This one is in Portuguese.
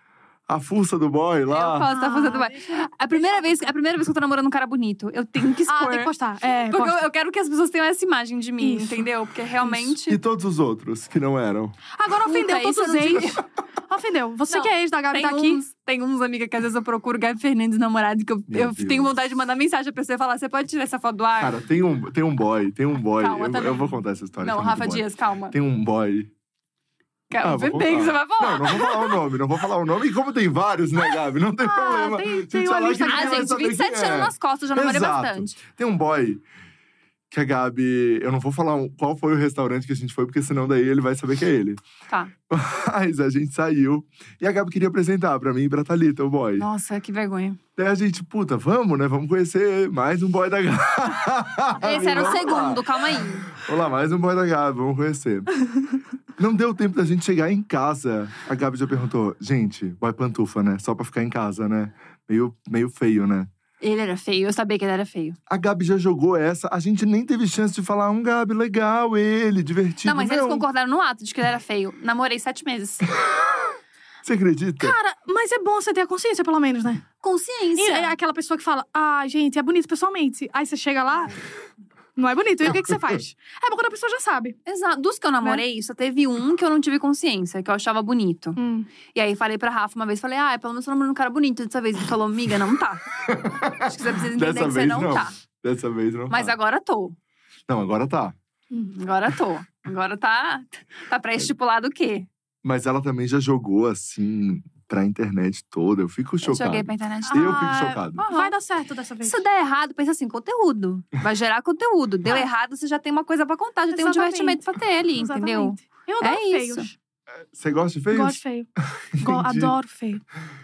a força do boy Eu lá. posso, tá Ah, fazendo boy. A primeira, vez, a primeira vez que eu tô namorando um cara bonito, eu tenho que expor. Ah, tem que postar. É, porque eu, posta. eu quero que as pessoas tenham essa imagem de mim, Isso. entendeu? Porque realmente. E todos os outros que não eram. Agora ofendeu Puta, todos os isso eu não ex. Ofendeu. Você Não, que é ex da Gabi Tem um tá aqui. uns, tem uns, amiga, que às vezes eu procuro Gabi Fernandes namorado, que eu, Meu eu Deus. tenho vontade de mandar mensagem pra você e falar: você pode tirar essa foto do ar? Cara, tem um, tem um boy, tem um boy. Ah. Calma, eu, também. eu vou contar essa história. não, que é muito Rafa boa. Dias, calma. Tem um boy Ah, Calma, vê vou bem que você contar. vai falar. Não, não vou falar o nome, não vou falar o nome. E como tem vários, né, Gabi? Não tem problema. Ah, tem- Se tem uma falar lista que aqui. ninguém Ah, vai gente, saber 27 quem é. anos nas costas, eu já namorei Exato. bastante. Tem um boy que a Gabi. Eu não vou falar o- qual foi o restaurante que a gente foi, porque senão daí ele vai saber que é ele. Tá. Mas a gente saiu e a Gabi queria apresentar pra mim e pra Thalita o boy. Nossa, que vergonha. Daí a gente, puta, vamos, né? Vamos conhecer mais um boy da Gabi. Esse era o Vamos Ah, lá. segundo, calma aí. Olá, mais um boy da Gabi, vamos conhecer. Não deu tempo da gente chegar em casa. A Gabi já perguntou, gente, boy pantufa, né? Só pra ficar em casa, né? Meio, meio feio, né? Ele era feio, eu sabia que ele era feio. A Gabi já jogou essa, a gente nem teve chance de falar, um Gabi, legal, ele, divertido. não, mas eles concordaram no ato de que ele era feio. Namorei sete meses. Você acredita? Cara, mas é bom você ter a consciência, pelo menos, né? E Consciência. é aquela pessoa que fala, ah, gente, é bonito pessoalmente. Aí você chega lá, não é bonito. E o que, que você faz? É bom quando a pessoa já sabe. Exato. Dos que eu namorei, só teve um que eu não tive consciência, que eu achava bonito. E aí falei pra Rafa uma vez, falei, ah, pelo menos eu namorando um cara bonito. Dessa vez ele falou, amiga, não tá. Acho que você precisa entender Dessa que você vez, não, não. tá. Dessa vez não. Mas tá. agora tô. Não, agora tá. Agora tô. Agora tá. Tá pré-estipulado o quê? Mas ela também já jogou assim pra internet toda. Eu fico Eu chocado. joguei pra internet. Eu Ah, fico chocado. Vai dar certo dessa vez. Se der errado, pensa assim, conteúdo. Vai gerar conteúdo. Deu errado, você já tem uma coisa pra contar, já tem um Ah. Exatamente. divertimento pra ter ali, entendeu? Exatamente. Eu adoro É isso. feios. Você gosta de feio? Gosto de feio. Go- Entendi. adoro feio.